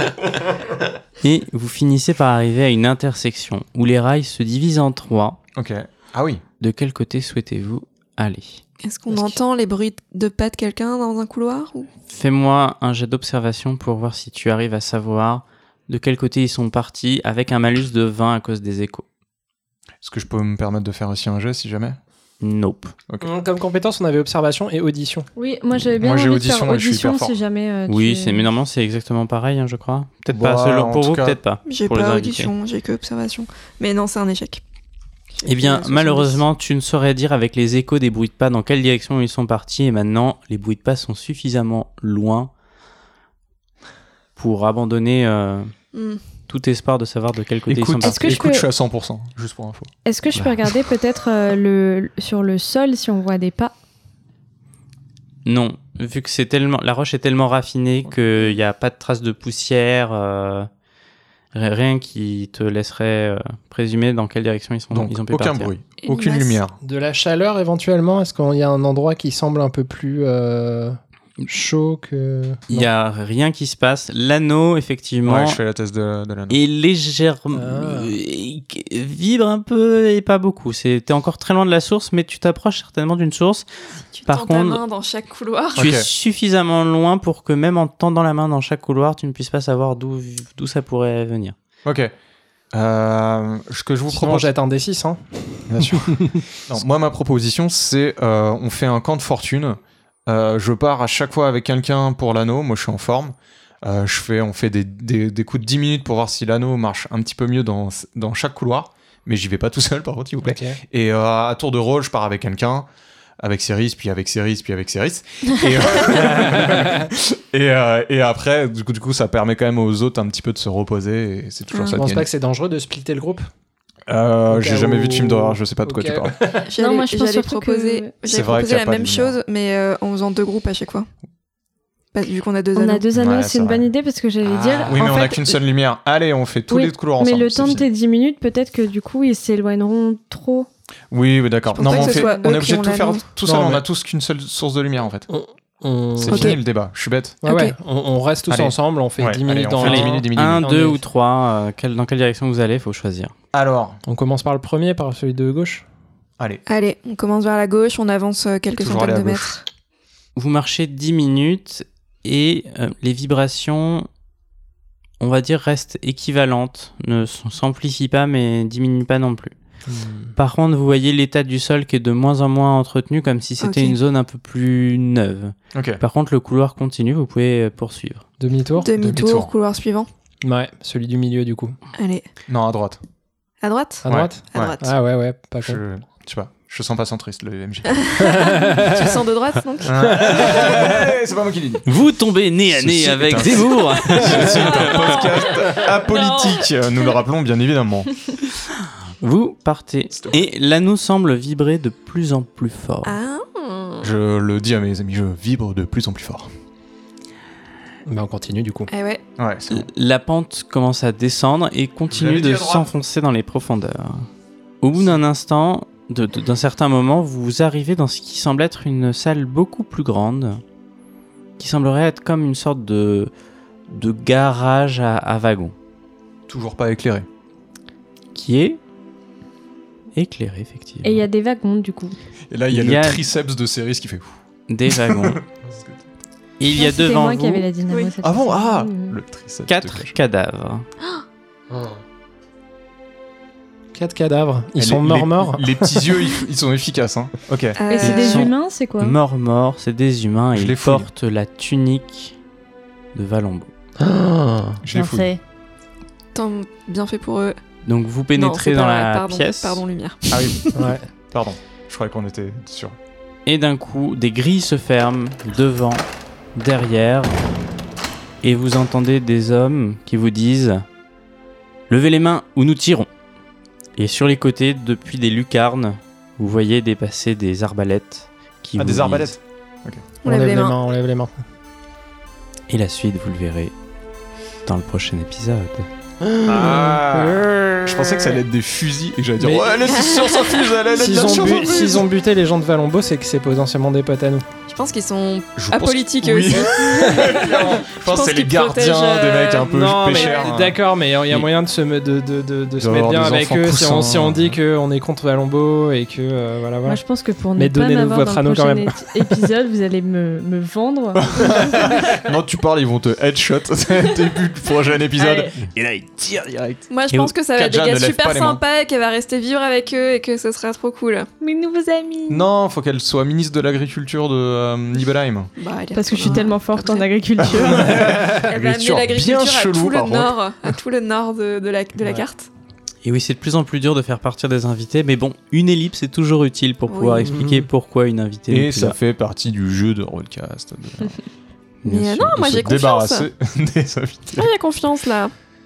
Et vous finissez par arriver à une intersection où les rails se divisent en trois. ok. Ah oui. De quel côté souhaitez-vous aller Est-ce qu'on entend les bruits de pas de quelqu'un dans un couloir ou- Fais-moi un jet d'observation pour voir si tu arrives à savoir de quel côté ils sont partis avec un malus de 20 à cause des échos. Est-ce que je peux me permettre de faire aussi un geste si jamais Nope. Comme compétence, on avait observation et audition. Oui, moi j'avais bien Moi, j'ai envie de faire audition et je suis audition hyper fort. si jamais. euh, Oui, tu- c'est mais normalement c'est exactement pareil, hein, je crois. Peut-être pas Bah, selon en pour tout vous, cas- peut-être pas. J'ai pour les pas invités. audition, j'ai que observation. Mais non, c'est un échec. J'ai Eh bien, fait, euh, malheureusement, tu ne saurais dire avec les échos des bruits de pas dans quelle direction ils sont partis. Et maintenant, les bruits de pas sont suffisamment loin pour abandonner euh, 70. Hmm. tout espoir de savoir de quel côté ils sont Écoute, Est-ce partis. que je écoute, peux- je suis à 100%, juste pour info. Est-ce que je Bah. peux regarder peut-être euh, le... sur le sol si on voit des pas Non, vu que c'est tellement, la roche est tellement raffinée qu'il n'y a pas de traces de poussière, euh, ri- rien qui te laisserait euh, présumer dans quelle direction ils sont. Donc, ils ont pu aucun partir. bruit, Et une aucune masse. lumière. De la chaleur éventuellement Est-ce qu'il y a un endroit qui semble un peu plus euh, chaud que. Il n'y a rien qui se passe. L'anneau, effectivement, Ouais, je fais la thèse de, de l'anneau. et légèrement Ah. et- vibre un peu et pas beaucoup. C'est t'es encore très loin de la source, mais tu t'approches certainement d'une source. Tu Par tends ta contre- main dans chaque couloir. Tu Ok. es suffisamment loin pour que même en tendant la main dans chaque couloir, tu ne puisses pas savoir d'où d'où ça pourrait venir. Ok. Euh, ce que je vous Sinon, propose, jette un D6. Hein. bien sûr. Non, moi, ma proposition, c'est euh, on fait un camp de fortune. Euh, je pars à chaque fois avec quelqu'un pour l'anneau. Moi, je suis en forme. Euh, je fais, on fait des, des- des coups de 10 minutes pour voir si l'anneau marche un petit peu mieux dans, dans chaque couloir. Mais j'y vais pas tout seul, par contre, s'il vous plaît. Et euh, à tour de rôle, je pars avec quelqu'un, avec Cerise, puis avec Cerise, puis avec Cerise. Et, euh, et, euh, et après, du coup, du coup, ça permet quand même aux autres un petit peu de se reposer. Et c'est toujours Ah. Mmh. Je ça de pense pas gagner. que c'est dangereux de splitter le groupe. Euh, Au J'ai cas jamais où- vu de film d'horreur, je sais pas de quoi Ok. tu parles. Non, J'allais moi, je pense j'allais surtout proposer, que- j'allais C'est vrai qu'il y proposer a la pas de même lumière. chose, mais euh, en faisant deux groupes à chaque fois. Bah, vu qu'on a deux On a anneaux. deux anneaux, Ouais, c'est c'est une vrai. bonne idée parce que j'allais Ah. dire. oui, en mais on a fait, qu'une seule lumière. Allez, on fait tous Oui, les couloirs Mais ensemble. le c'est temps de fini. tes 10 minutes, peut-être que du coup, ils s'éloigneront trop. Oui, oui, d'accord. Je pense Non, pas mais on, que ce fait- soit on eux est qui obligé de ont tout faire l'anneau. tout seul. Non, on a mais- tous qu'une seule source de lumière en fait. On... C'est Ok. fini le débat. Je suis bête. Ouais, Ok. ouais, on, on reste tous Allez. ensemble, on fait Ouais, 10 allez, minutes on dans fait un. les minutes, les minutes. Un, On deux est- ou trois, euh, quel- dans quelle direction vous allez, faut choisir. Alors, On commence par le premier, par celui de gauche. allez. Allez, on commence vers la gauche, on avance euh, quelques Toujours centaines de aller à mètres. vous marchez 10 minutes et euh, les vibrations, on va dire, restent équivalentes, ne s- s'amplifient pas mais diminuent pas non plus. Hmm. Par contre, vous voyez l'état du sol qui est de moins en moins entretenu, comme si c'était Ok. une zone un peu plus neuve. Ok. Par contre, le couloir continue, vous pouvez euh, poursuivre. Demi-tour Demi-tour, demi-tour. couloir suivant. Ouais, celui du milieu du coup. Allez, Non, à droite. à droite À Ouais. droite À Ouais. droite. Ah ouais, ouais, pas con. Je, je sais pas. Je sens pas centriste le MJ. Tu le sens de droite, donc Hey, c'est pas moi qui l'ai dit. Vous tombez nez à Ceci nez est avec un- Zemmour C'est un podcast apolitique, nous le rappelons bien évidemment. Vous partez. Et l'anneau semble vibrer de plus en plus fort. Ah Je le dis à mes amis, je vibre de plus en plus fort. Bah, on continue du coup. Eh ouais. Ouais, c'est bon. La pente commence à descendre et continue J'avais dit de à droite. s'enfoncer dans les profondeurs. Au bout d'un instant, de- de- d'un certain moment, vous arrivez dans ce qui semble être une salle beaucoup plus grande, qui semblerait être comme une sorte de, de garage à, à wagon, Toujours pas éclairé. qui est éclairé effectivement. Et il y a des wagons du coup. Et là, il y a Il le y a- triceps de Céris qui fait. ouf. Des wagons. Et il y a Ah, C'était devant moi qui avais vous la dynamo. Oui. cette Ah bon fois-ci. Ah Mmh. Le triceps. de quatre Clash. cadavres. Hmm. Quatre cadavres. Ils Eh, sont les- morts les- morts. Les petits yeux, ils, ils sont efficaces. Hein. Ok. Euh, Et c'est des sont- humains, c'est quoi Mort mort, c'est des humains et Je les ils fouille. portent la tunique de Valombo. Ah. Je les fouille. Parfait. tant bien fait pour eux. Donc vous Non, c'est pénétrez pas dans vrai, la pardon, pièce Pardon, lumière. Ah oui, Ouais. pardon. Je croyais qu'on était sûr. et d'un coup des grilles se ferment devant, derrière et vous entendez des hommes qui vous disent Levez les mains ou nous tirons. Et sur les côtés, depuis des lucarnes, vous voyez dépasser des arbalètes qui Ah, vous des visent. arbalètes. On lève les mains. on lève les mains. Et la suite, vous le verrez dans le prochain épisode. Ah. Euh, Je pensais que ça allait être des fusils et j'allais dire Mais- Ouais, allez, c'est sûr, ça fuse, allez, allez, S'ils bien ont, sûr, bu- ça fuse. s'ils ont buté les gens de Valombo, c'est que c'est potentiellement des potes à nous. Je pense qu'ils sont Je pense- apolitiques eux oui. aussi. Clairement. Je pense que c'est qu'ils les gardiens, protègent, des euh, mecs un peu non, mais pécheurs. hein. d'accord, mais il y a Oui. moyen de se, me- de, de- de- de se doit mettre avoir bien des avec enfants eux si on, coussins. si on dit qu'on est contre Valombo et que euh, voilà Moi, voilà. je pense que pour ne Mais pas donnez-nous m'avoir votre dans le anneau quand prochain même. éti- épisode, vous allez me, me vendre. Non, tu parles, ils vont te headshot. C'est le début du prochain épisode. Allez. Et là, ils tirent direct. Moi, je Et pense au- que ça va être des Kaja ne gars lève pas super les mains. sympas et qu'elle va rester vivre avec eux et que ce sera trop cool. Mes nouveaux amis. Non, faut qu'elle soit ministre de l'agriculture de euh, Nibelheim. Bah, elle est Parce que je suis trop- tellement forte en agriculture. Elle va amener Agriculture l'agriculture bien à chelou, tout le par contre. nord, à tout le nord de, de la, de la Ouais. carte. Et oui, c'est de plus en plus dur de faire partir des invités, mais bon, une ellipse est toujours utile pour Oui. pouvoir expliquer Mhm. pourquoi une invitée n'est Et plus ça là. fait partie du jeu de Rollcast. de- Bien Mais euh, sûr. non, moi se j'ai confiance. débarrasser des invités. Ah, Il y a confiance là.